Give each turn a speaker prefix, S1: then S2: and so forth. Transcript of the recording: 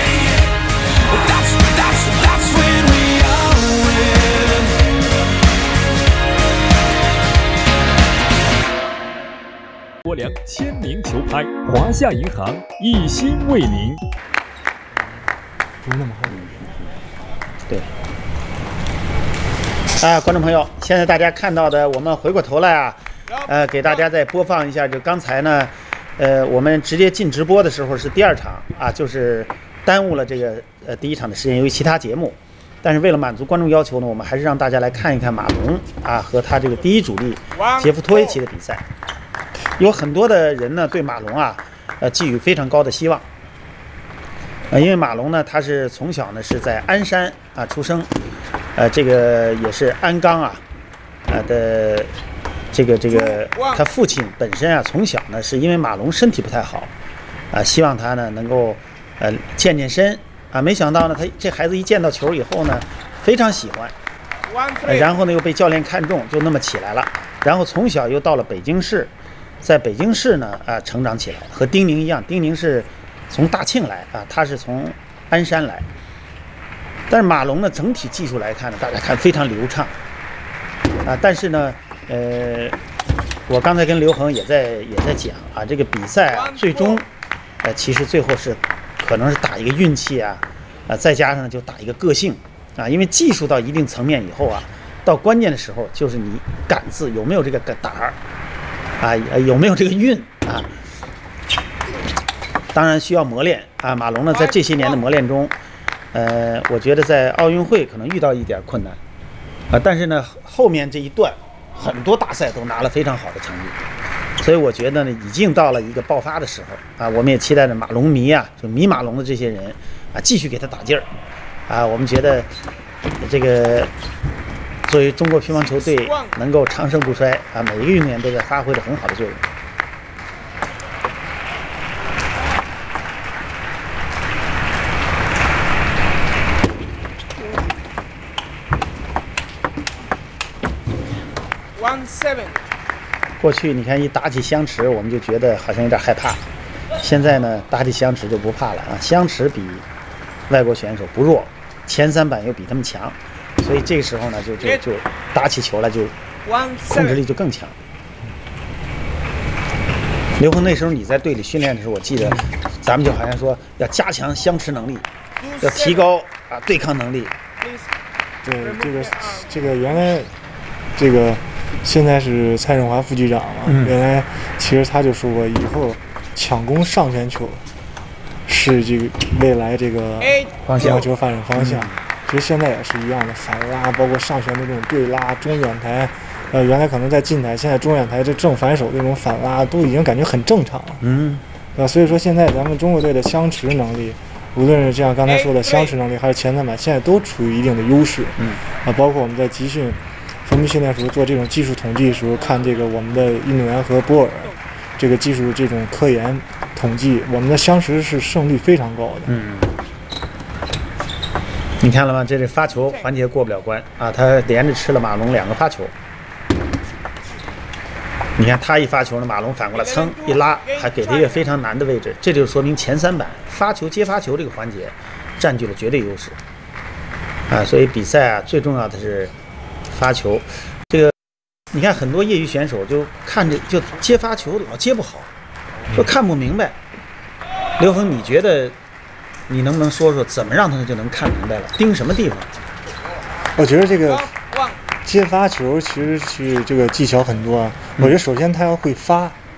S1: 华夏银行一心为您。
S2: 不是那么厚。
S3: 对。啊，观众朋友，现在大家看到的，我们回过头来啊，呃，给大家再播放一下，就刚才呢，呃，我们直接进直播的时候是第二场啊，就是耽误了这个呃第一场的时间，由于其他节目。但是为了满足观众要求呢，我们还是让大家来看一看马龙啊和他这个第一主力杰夫托维奇的比赛。有很多的人呢对马龙啊，呃寄予非常高的希望。呃，因为马龙呢，他是从小呢是在鞍山啊出生，呃，这个也是鞍钢啊，呃的这个这个他父亲本身啊从小呢是因为马龙身体不太好，啊，希望他呢能够呃健健身。啊，没想到呢，他这孩子一见到球以后呢，非常喜欢，然后呢又被教练看中，就那么起来了。然后从小又到了北京市，在北京市呢啊成长起来，和丁宁一样，丁宁是从大庆来啊，他是从鞍山来。但是马龙呢，整体技术来看呢，大家看非常流畅啊。但是呢，呃，我刚才跟刘恒也在也在讲啊，这个比赛，最终，呃，其实最后是。可能是打一个运气啊，啊，再加上就打一个个性啊，因为技术到一定层面以后啊，到关键的时候就是你敢字有没有这个胆儿啊，有没有这个运啊，当然需要磨练啊。马龙呢，在这些年的磨练中，呃，我觉得在奥运会可能遇到一点困难啊，但是呢，后面这一段很多大赛都拿了非常好的成绩。所以我觉得呢，已经到了一个爆发的时候啊！我们也期待着马龙迷啊，就迷马龙的这些人啊，继续给他打劲儿啊！我们觉得这个作为中国乒乓球队能够长盛不衰啊，每一个运动员都在发挥着很好的作用。
S4: One seven。
S3: 过去你看一打起相持，我们就觉得好像有点害怕。现在呢，打起相持就不怕了啊！相持比外国选手不弱，前三板又比他们强，所以这个时候呢，就就就打起球来就控制力就更强。刘鹏，那时候你在队里训练的时候，我记得咱们就好像说要加强相持能力，要提高啊对抗能力。
S2: 对，这个这个原来这个。现在是蔡振华副局长嘛？原来其实他就说过，以后抢攻上旋球是这个未来这个乒乓球发展方向。其实现在也是一样的，反拉包括上旋的这种对拉，中远台，呃，原来可能在近台，现在中远台这正反手这种反拉都已经感觉很正常了。嗯，啊，所以说现在咱们中国队的相持能力，无论是像刚才说的相持能力，还是前三板，现在都处于一定的优势。嗯，啊，包括我们在集训。封闭训练时候做这种技术统计的时候，看这个我们的运动员和波尔这个技术这种科研统计，我们的相持是胜率非常高的。
S3: 嗯，你看了吗？这是发球环节过不了关啊！他连着吃了马龙两个发球。你看他一发球呢，马龙反过来蹭一拉，还给他一个非常难的位置，这就说明前三板发球接发球这个环节占据了绝对优势啊！所以比赛啊，最重要的是。发球，这个你看很多业余选手就看着就接发球老接不好，就看不明白。刘恒，你觉得你能不能说说怎么让他们就能看明白了？盯什么地方？
S2: 我觉得这个接发球其实是这个技巧很多啊。我觉得首先他要会发，